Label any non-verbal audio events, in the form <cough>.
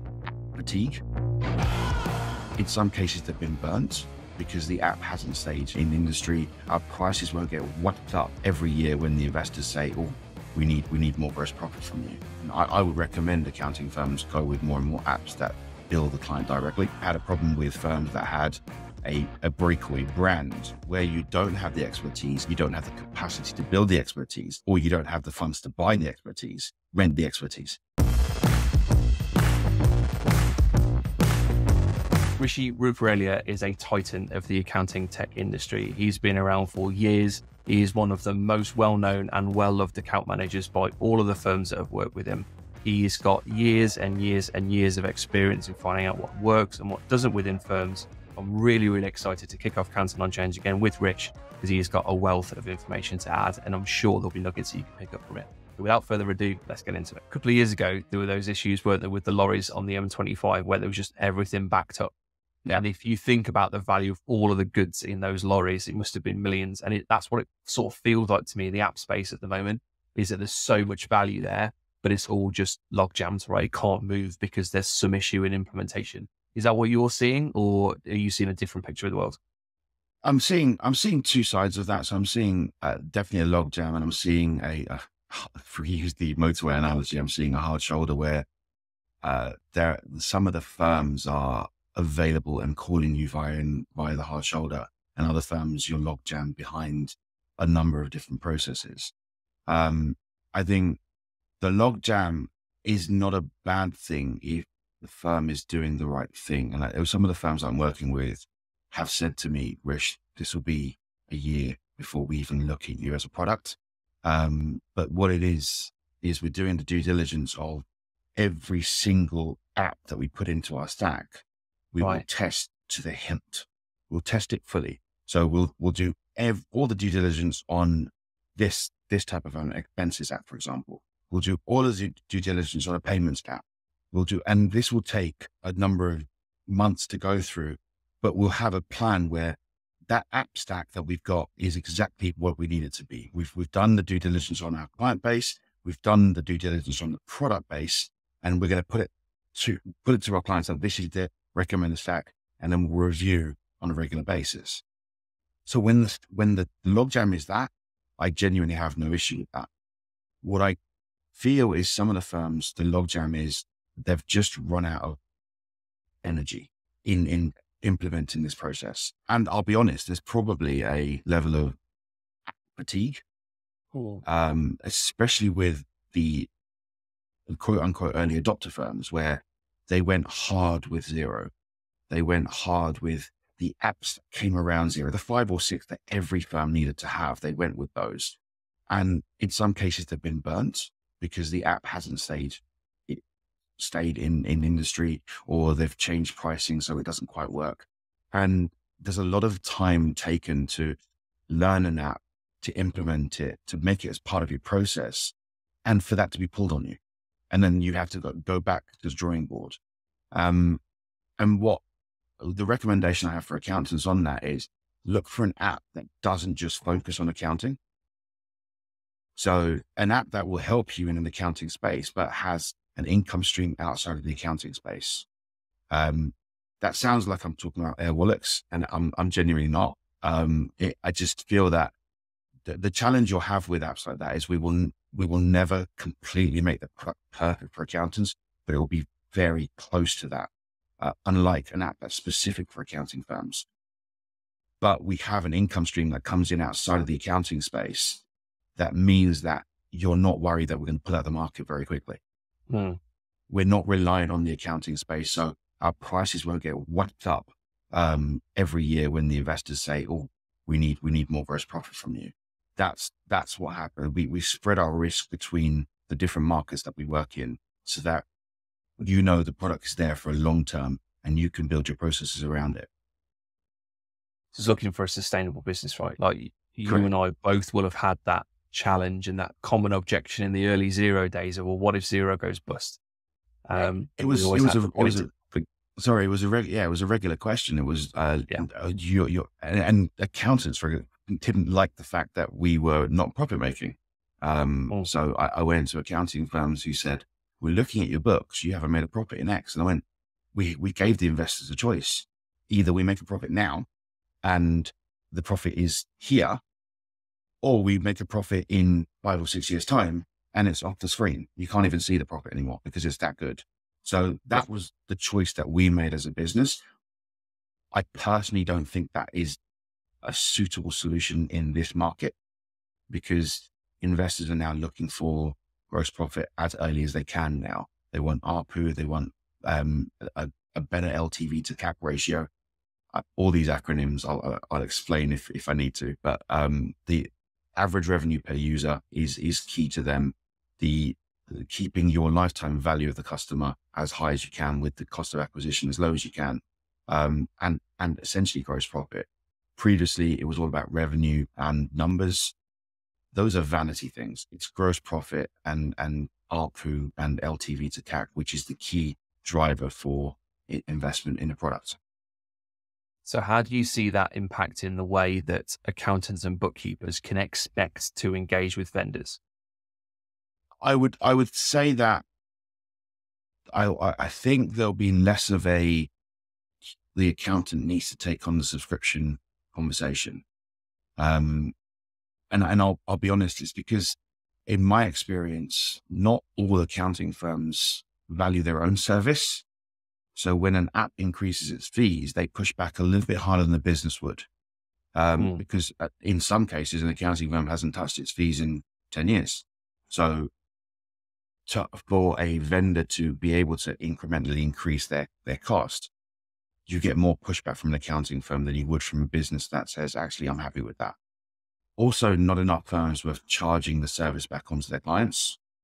fatigue. In some cases, they've been burnt because the app hasn't stayed in industry. Our prices won't get whacked up every year when the investors say, oh, we need we need more gross profit from you. I, I, would recommend accounting firms go with more and more apps that bill the client directly. I had a problem with firms that had a, a breakaway brand where you don't have the expertise, you don't have the capacity to build the expertise, or you don't have the funds to buy the expertise, rent the expertise. Rishi Ruparelia is a titan of the accounting tech industry. He's been around for years. He is one of the most well known and well loved account managers by all of the firms that have worked with him. He's got years and years and years of experience in finding out what works and what doesn't within firms I'm really, really excited to kick off Counting on Change again with Rich because he's got a wealth of information to add, and I'm sure there'll be nuggets you can pick up from it. But without further ado, let's get into it. A couple of years ago, there were those issues, weren't there, with the lorries on the M25 where there was just everything backed up. Yeah. And if you think about the value of all of the goods in those lorries, it must have been millions. And it, that's what it sort of feels like to me in the app space at the moment is that there's so much value there, but it's all just log jammed, right? It can't move because there's some issue in implementation. Is that what you're seeing, or are you seeing a different picture of the world? I'm seeing I'm seeing two sides of that. So I'm seeing uh, definitely a logjam, and I'm seeing a, a <laughs> for use the motorway analogy, I'm seeing a hard shoulder where uh, there some of the firms are available and calling you via via the hard shoulder, and other firms you're logjam behind a number of different processes. Um, I think the logjam is not a bad thing if the firm is doing the right thing. And I, some of the firms I'm working with have said to me, Rish, this will be a year before we even look at you as a product. Um, but what it is, is we're doing the due diligence of every single app that we put into our stack. We right. will test to the hint. We'll test it fully. So we'll, we'll do ev- all the due diligence on this, this type of an expenses app, for example. We'll do all of the due diligence on a payments app we'll do, and this will take a number of months to go through, but we'll have a plan where that app stack that we've got is exactly what we need it to be. We've, we've done the due diligence on our client base. We've done the due diligence on the product base and we're going to put it to, put it to our clients and this is the recommended stack. And then we'll review on a regular basis. So when the, when the logjam is that, I genuinely have no issue with that. What I feel is some of the firms, the logjam is they've just run out of energy in, in implementing this process. And I'll be honest, there's probably a level of fatigue, cool. um, especially with the quote unquote early adopter firms where they went hard with Xero. They went hard with the apps that came around Xero, the five or six that every firm needed to have. They went with those. And in some cases, they've been burnt because the app hasn't stayed stayed in, in industry or they've changed pricing so it doesn't quite work. And there's a lot of time taken to learn an app, to implement it, to make it as part of your process and for that to be pulled on you. And then you have to go, go back to the drawing board. Um, and what the recommendation I have for accountants on that is look for an app that doesn't just focus on accounting. So an app that will help you in an accounting space, but has an income stream outside of the accounting space. Um, that sounds like I'm talking about Airwallex, and I'm, I'm genuinely not. Um, it, I just feel that the, the, challenge you'll have with apps like that is we will we will never completely make the perfect for accountants, but it will be very close to that. Uh, unlike an app that's specific for accounting firms, but we have an income stream that comes in outside of the accounting space. That means that you're not worried that we're going to pull out the market very quickly. Mm. We're not relying on the accounting space. So our prices won't get whacked up um, every year when the investors say, oh, we need, we need more gross profit from you. That's, that's what happened. We, we spread our risk between the different markets that we work in so that you know the product is there for a long term and you can build your processes around it. Just looking for a sustainable business, right? Like you Correct. and I both will have had that challenge and that common objection in the early Xero days of, well, what if Xero goes bust? Um, it was, it was, a, it was a, sorry, it was a reg, yeah, it was a regular question. It was, uh, yeah. Uh, you, you, and, and, accountants, for didn't like the fact that we were not profit making. Um, Mm. So I, I went to accounting firms who said, "We're looking at your books. You haven't made a profit in X." And I went, "We we gave the investors a choice. Either we make a profit now, and the profit is here, or we make a profit in five or six years' time, and it's off the screen. You can't even see the profit anymore because it's that good." So that was the choice that we made as a business. I personally don't think that is a suitable solution in this market because investors are now looking for gross profit as early as they can now. They want ARPU, they want um, a, a better LTV to CAC ratio. Uh, all these acronyms I'll, I'll explain if, if I need to, but um, the average revenue per user is, is key to them. The keeping your lifetime value of the customer as high as you can with the cost of acquisition as low as you can. Um, and, and essentially gross profit. Previously, it was all about revenue and numbers. Those are vanity things. It's gross profit and, and ARPU and LTV to CAC, which is the key driver for investment in a product. So, how do you see that impacting the way that accountants and bookkeepers can expect to engage with vendors? I would, I would say that I, I think there'll be less of a, the accountant needs to take on the subscription conversation. Um, and, and I'll, I'll be honest, it's because in my experience, not all accounting firms value their own service. So when an app increases its fees, they push back a little bit harder than the business would. Um, Hmm. because uh, in some cases, an accounting firm hasn't touched its fees in 10 years. So to, for a vendor to be able to incrementally increase their, their cost, you get more pushback from an accounting firm than you would from a business that says, actually, I'm happy with that. Also, not enough firms were charging the service back onto their clients.